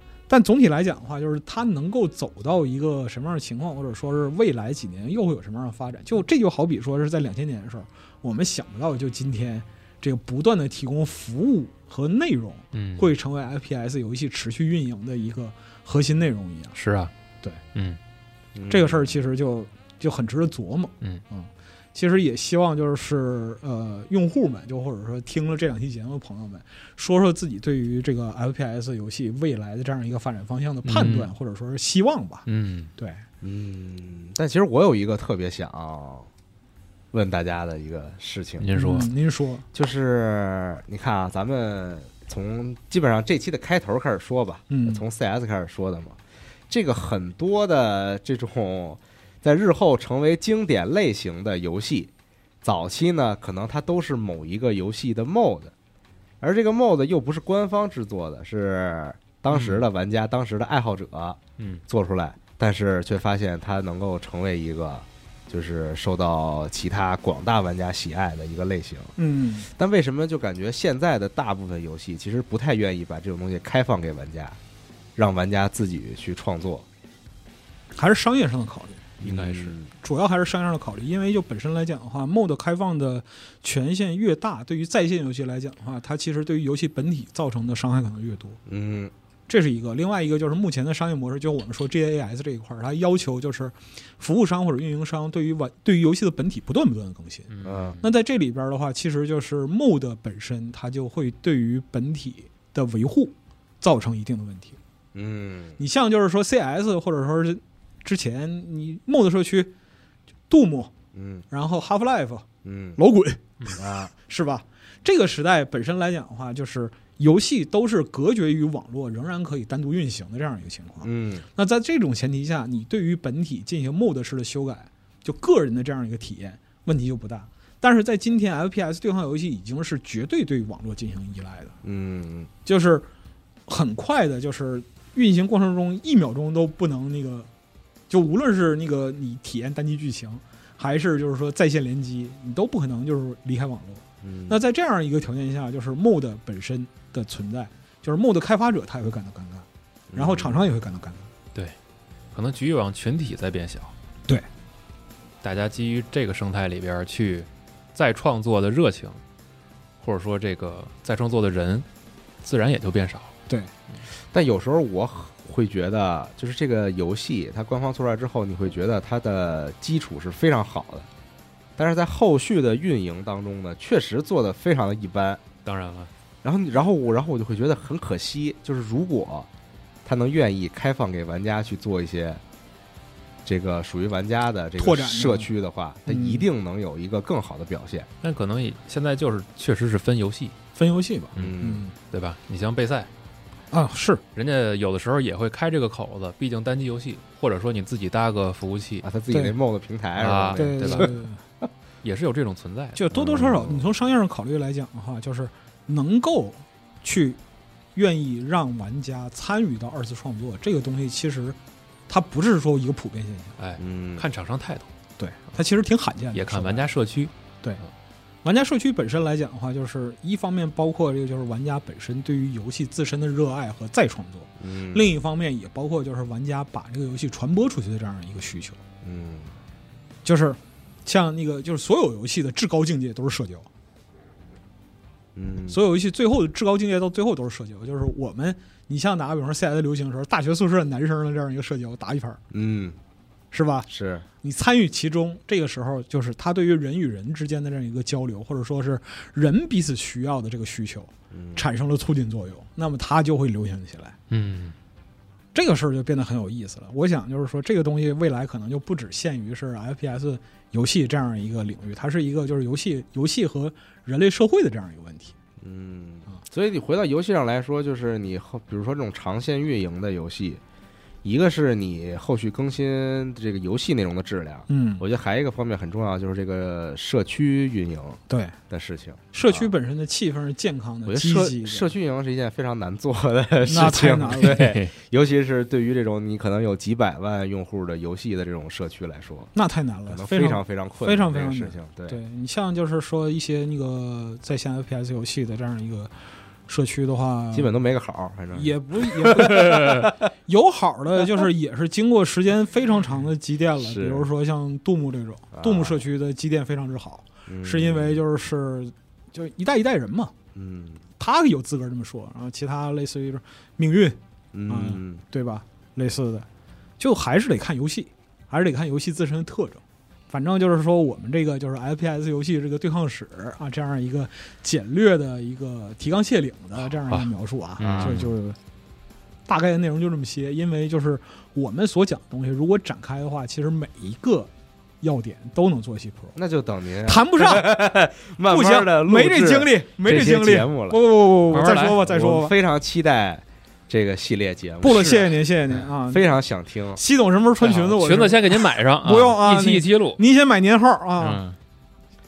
但总体来讲的话，就是它能够走到一个什么样的情况，或者说是未来几年又会有什么样的发展，就这就好比说是在两千年的时候，我们想不到就今天这个不断的提供服务和内容，嗯，会成为 FPS 游戏持续运营的一个核心内容一样。是啊，对，嗯嗯这个事儿其实就就很值得琢磨。嗯嗯，其实也希望就是呃，用户们就或者说听了这两期节目的朋友们，说说自己对于这个 FPS 游戏未来的这样一个发展方向的判断，嗯或者说是希望吧。嗯，对，嗯，但其实我有一个特别想问大家的一个事情，您说，嗯您说，就是你看啊，咱们从基本上这期的开头开始说吧，嗯从 CS 开始说的嘛。这个很多的这种在日后成为经典类型的游戏，早期呢可能它都是某一个游戏的 MOD，而这个 MOD 又不是官方制作的，是当时的玩家、当时的爱好者嗯做出来，但是却发现它能够成为一个就是受到其他广大玩家喜爱的一个类型。嗯但为什么就感觉现在的大部分游戏其实不太愿意把这种东西开放给玩家，让玩家自己去创作？还是商业上的考虑，应该是嗯主要还是商业上的考虑，因为就本身来讲的话，MOD 开放的权限越大，对于在线游戏来讲的话，它其实对于游戏本体造成的伤害可能越多。嗯这是一个，另外一个就是目前的商业模式，就是我们说 GAS 这一块儿，它要求就是服务商或者运营商对于玩对于游戏的本体不断不断的更新。嗯那在这里边儿的话，其实就是 MOD 本身它就会对于本体的维护造成一定的问题。嗯你像就是说 CS 或者说是之前你 MOD 社区，Doom，嗯然后 Half Life、嗯老滚啊是吧？这个时代本身来讲的话，就是游戏都是隔绝于网络，仍然可以单独运行的这样一个情况。嗯那在这种前提下，你对于本体进行 mod 式的修改，就个人的这样一个体验，问题就不大。但是在今天，FPS 对抗游戏已经是绝对对网络进行依赖的，嗯就是很快的，就是运行过程中一秒钟都不能那个，就无论是那个你体验单机剧情，还是就是说在线联机，你都不可能就是离开网络。嗯，那在这样一个条件下，就是 mod 本身的存在，就是 mod 开发者他也会感到尴尬，然后厂商也会感到尴尬。可能局域网群体在变小，对，大家基于这个生态里边儿去再创作的热情，或者说这个再创作的人，自然也就变少。但有时候我会觉得，就是这个游戏它官方做出来之后，你会觉得它的基础是非常好的，但是在后续的运营当中呢，确实做的非常的一般。当然了，然后你，然后我，然后我就会觉得很可惜，就是如果他能愿意开放给玩家去做一些这个属于玩家的这拓个展的社区的话，他嗯一定能有一个更好的表现。但可能也现在就是确实是分游戏，分游戏吧，嗯，对吧？你像备赛，啊是，人家有的时候也会开这个口子，毕竟单机游戏，或者说你自己搭个服务器，啊，他自己对那 mod 平台啊什么的对对吧对对，也是有这种存在的。就多多少少，嗯你从商业上考虑来讲的话，嗯就是能够去愿意让玩家参与到二次创作这个东西，其实它不是说一个普遍现象，哎，嗯，看厂商态度，对，它其实挺罕见的。也看玩家，家社区。玩家社区本身来讲的话，就是一方面包括这个就是玩家本身对于游戏自身的热爱和再创作，嗯，另一方面也包括就是玩家把这个游戏传播出去的这样一个需求，嗯就是像那个就是所有游戏的至高境界都是社交。嗯，所有游戏最后的至高境界到最后都是社交，就是我们，你像打个比方说 CS 流行的时候，大学宿舍男生的这样一个社交打一盘，嗯是吧？是你参与其中，这个时候就是他对于人与人之间的这样一个交流，或者说是人彼此需要的这个需求嗯产生了促进作用，那么它就会流行起来。嗯，这个事儿就变得很有意思了。我想就是说，这个东西未来可能就不只限于是 FPS 游戏这样一个领域，它是一个就是游戏游戏和人类社会的这样一个问题。嗯啊，所以你回到游戏上来说，就是你后，比如说这种长线运营的游戏，一个是你后续更新这个游戏内容的质量，嗯，我觉得还有一个方面很重要，就是这个社区运营对。的事情。社区本身的气氛是健康啊我的、觉得社呃积极的，社区运营是一件非常难做的事 那太情，难了对，尤其是对于这种你可能有几百万用户的游戏的这种社区来说，那太难可了，能非常非常困非难常这非个常事难情。对对，你像就是说一些那个在线 FPS 游戏的这样一个社区的话，基本都没个好，反正嗯也不 也不 有好的，就是也是经过时间非常长的积淀了，比是如说像杜牧这种，啊杜牧社区的积淀非常之好，是因为就是就一代一代人嘛，嗯他有资格这么说，然后其他类似于说命运嗯对吧，类似的，就还是得看游戏，还是得看游戏自身的特征。反正就是说，我们这个就是 FPS 游戏这个对抗史啊，这样一个简略的一个提纲挈领的这样一个描述啊，啊就嗯就是大概的内容就这么些。因为就是我们所讲的东西，如果展开的话，其实每一个要点都能做戏 pro，那就等您谈不上，慢不啊慢的行，没这精力，没这些精力节。目了不不不不不，慢慢再来说吧，再说我吧。非常期待这个系列节目，不了，是谢谢您，谢谢您啊！非常想听。西总什么时候穿裙子？我裙子是，先给您买上，不用啊一期你一期录。您先买年号啊。嗯，